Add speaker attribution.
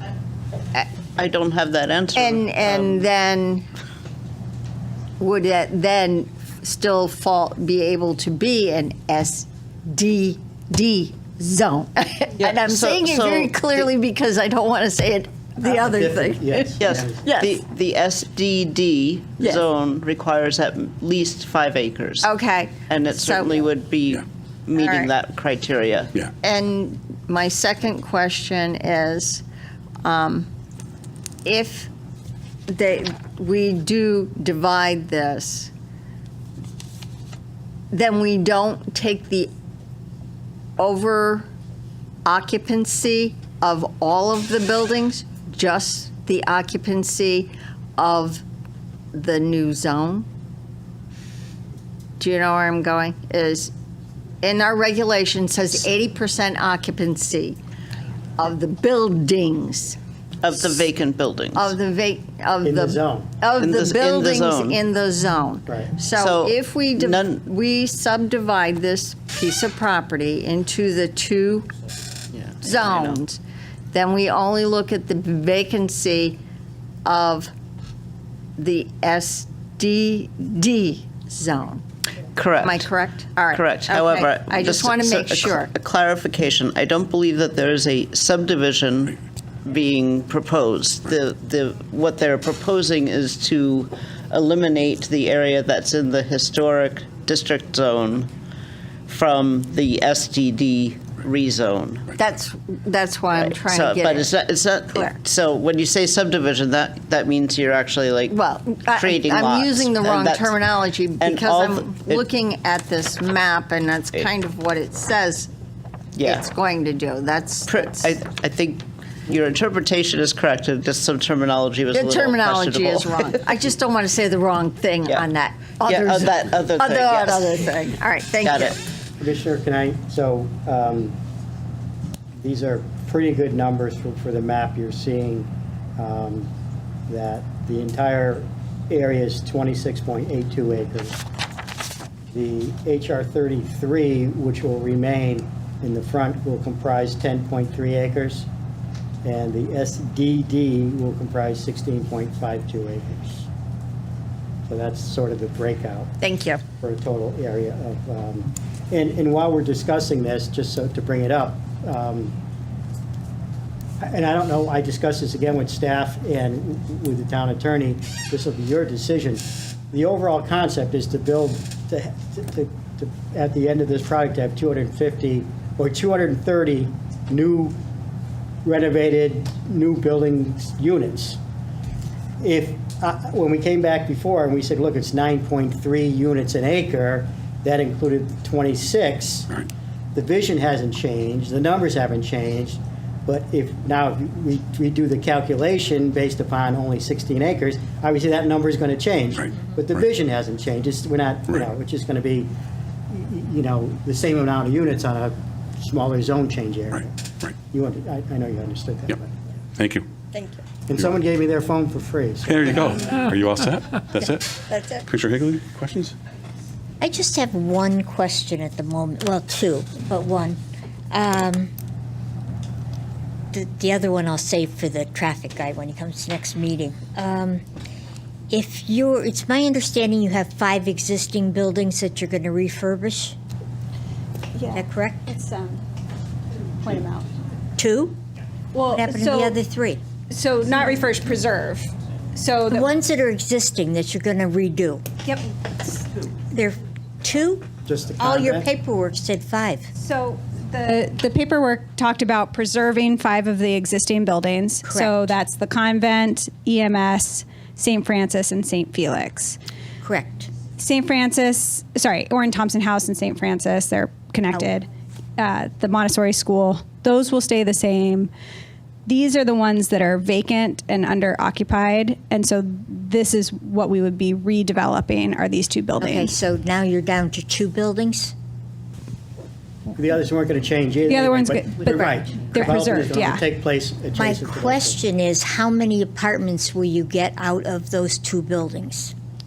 Speaker 1: I don't have that answer.
Speaker 2: and, and then, would it then still fall, be able to be an SDD zone? And I'm
Speaker 1: so-
Speaker 2: saying it
Speaker 1: so
Speaker 2: very
Speaker 1: the-
Speaker 2: clearly because I don't want to say it, the other thing.
Speaker 3: Yes.
Speaker 1: Yes,
Speaker 2: Yes.
Speaker 1: the, the SDD
Speaker 2: Yes.
Speaker 1: zone requires at least five acres.
Speaker 2: Okay.
Speaker 1: And it
Speaker 2: So-
Speaker 1: certainly would be meeting
Speaker 2: Alright.
Speaker 1: that criteria.
Speaker 4: Yeah.
Speaker 2: And my second question is, um, if they, we do divide this, then we don't take the over occupancy of all of the buildings, just the occupancy of the new zone? Do you know where I'm going? Is, in our regulation says 80% occupancy of the buildings,
Speaker 1: Of the vacant buildings.
Speaker 2: of the vac, of the.
Speaker 3: In the zone.
Speaker 2: Of
Speaker 1: In
Speaker 2: the
Speaker 1: the- in the zone.
Speaker 2: buildings in the zone.
Speaker 3: Right.
Speaker 2: So
Speaker 1: So
Speaker 2: if we, div-
Speaker 1: none-
Speaker 2: we subdivide this piece of property into the two
Speaker 1: Yeah, I know.
Speaker 2: zoned, then we only look at the vacancy of the SDD zone.
Speaker 1: Correct.
Speaker 2: Am I correct? All right.
Speaker 1: Correct.
Speaker 2: Okay.
Speaker 1: However,
Speaker 2: I just
Speaker 1: so-
Speaker 2: want to
Speaker 1: so
Speaker 2: make
Speaker 1: a cl-
Speaker 2: sure.
Speaker 1: A clarification. I don't believe that there is a subdivision being proposed. The, the, what they're proposing is to eliminate the area that's in the historic district zone from the SDD rezone.
Speaker 2: That's, that's why I'm trying
Speaker 1: So-
Speaker 2: to
Speaker 1: But
Speaker 2: get
Speaker 1: it's
Speaker 2: it.
Speaker 1: not, it's not,
Speaker 2: Correct.
Speaker 1: so when you say subdivision, that, that means you're actually like
Speaker 2: Well, I-
Speaker 1: creating lots.
Speaker 2: I'm using the
Speaker 1: and
Speaker 2: wrong
Speaker 1: that's-
Speaker 2: terminology
Speaker 1: all
Speaker 2: because I'm
Speaker 1: the- it-
Speaker 2: looking at this map and that's
Speaker 1: It-
Speaker 2: kind of what it says
Speaker 1: Yeah.
Speaker 2: it's going to do. That's,
Speaker 1: Pre-
Speaker 2: that's-
Speaker 1: I, I think your interpretation is correct, it's just some terminology was a
Speaker 2: the
Speaker 1: little
Speaker 2: terminology is
Speaker 1: questionable.
Speaker 2: wrong. I just don't want to say the wrong thing
Speaker 1: Yeah.
Speaker 2: on that.
Speaker 1: Yeah,
Speaker 2: Others-
Speaker 1: on that other thing,
Speaker 2: Other,
Speaker 1: yes.
Speaker 2: other thing. All right, thank you.
Speaker 1: Got it.
Speaker 3: Commissioner, can I, so um, these are pretty good numbers for for the map you're seeing, um, that the entire area is 26.82 acres. The HR 33, which will remain in the front, will comprise 10.3 acres, and the SDD will comprise 16.52 acres. So that's sort of the breakout
Speaker 2: Thank you.
Speaker 3: for a total area of, um, and, and while we're discussing this, just so to bring it up, um, and I don't know, I discussed this again with staff and with the town attorney, this will be your decision. The overall concept is to build, to, to, to, at the end of this project, to have 250 or 230 new renovated, new buildings, units if, uh, when we came back before and we said, look, it's 9.3 units an acre, that included 26. The vision hasn't changed, the numbers haven't changed, but if now we, we do the calculation based upon only 16 acres, obviously that number is going to change.
Speaker 4: Right.
Speaker 3: But the
Speaker 4: Right.
Speaker 3: vision hasn't changed, it's, we're not, you
Speaker 4: Right.
Speaker 3: know, it's just going to be, y- y- you know, the same amount of units on a smaller zone change
Speaker 4: Right,
Speaker 3: area.
Speaker 4: right.
Speaker 3: You, under- I I know you understood that.
Speaker 4: Yep.
Speaker 3: but-
Speaker 4: Thank you.
Speaker 5: Thank you.
Speaker 3: And someone gave me their phone for free, so.
Speaker 4: There you go. Are you all set? That's it?
Speaker 5: That's it.
Speaker 4: Commissioner Higley, questions?
Speaker 5: I just have one question at the moment, well, two, but one. Um, The, the other one I'll save for the traffic guy when he comes to next meeting. Um, If you're, it's my understanding you have five existing buildings that you're going to refurbish, is
Speaker 6: Yeah,
Speaker 5: that correct?
Speaker 6: it's, um, point them out.
Speaker 5: Two?
Speaker 6: Well,
Speaker 5: What happened to the
Speaker 6: so,
Speaker 5: other three?
Speaker 6: so not refurbish, preserve. So
Speaker 5: The
Speaker 6: the,
Speaker 5: ones that are existing that you're going to redo,
Speaker 6: yep,
Speaker 5: they're two?
Speaker 3: Just the
Speaker 5: All your
Speaker 3: convent?
Speaker 5: paperwork said five.
Speaker 6: so the, the paperwork talked about preserving five of the existing buildings. So
Speaker 5: Correct.
Speaker 6: that's the convent, E EMS, St. Francis, and St. Felix.
Speaker 5: Correct.
Speaker 6: St. Francis, sorry, Orrin Thompson House and St. Francis, they're connected.
Speaker 5: Oh.
Speaker 6: Uh, the Montessori School, those will stay the same. These are the ones that are vacant and under occupied. And so this is what we would be redeveloping are these two
Speaker 5: Okay,
Speaker 6: buildings.
Speaker 5: so now you're down to two buildings?
Speaker 3: The others weren't going to change either.
Speaker 6: The other one's good,
Speaker 3: You're
Speaker 6: but
Speaker 3: right.
Speaker 6: they're
Speaker 3: Development is
Speaker 6: preserved,
Speaker 3: gonna
Speaker 6: yeah.
Speaker 3: Take place
Speaker 5: My
Speaker 3: adjacent to those.
Speaker 5: question is, how many apartments will you get out of those two buildings?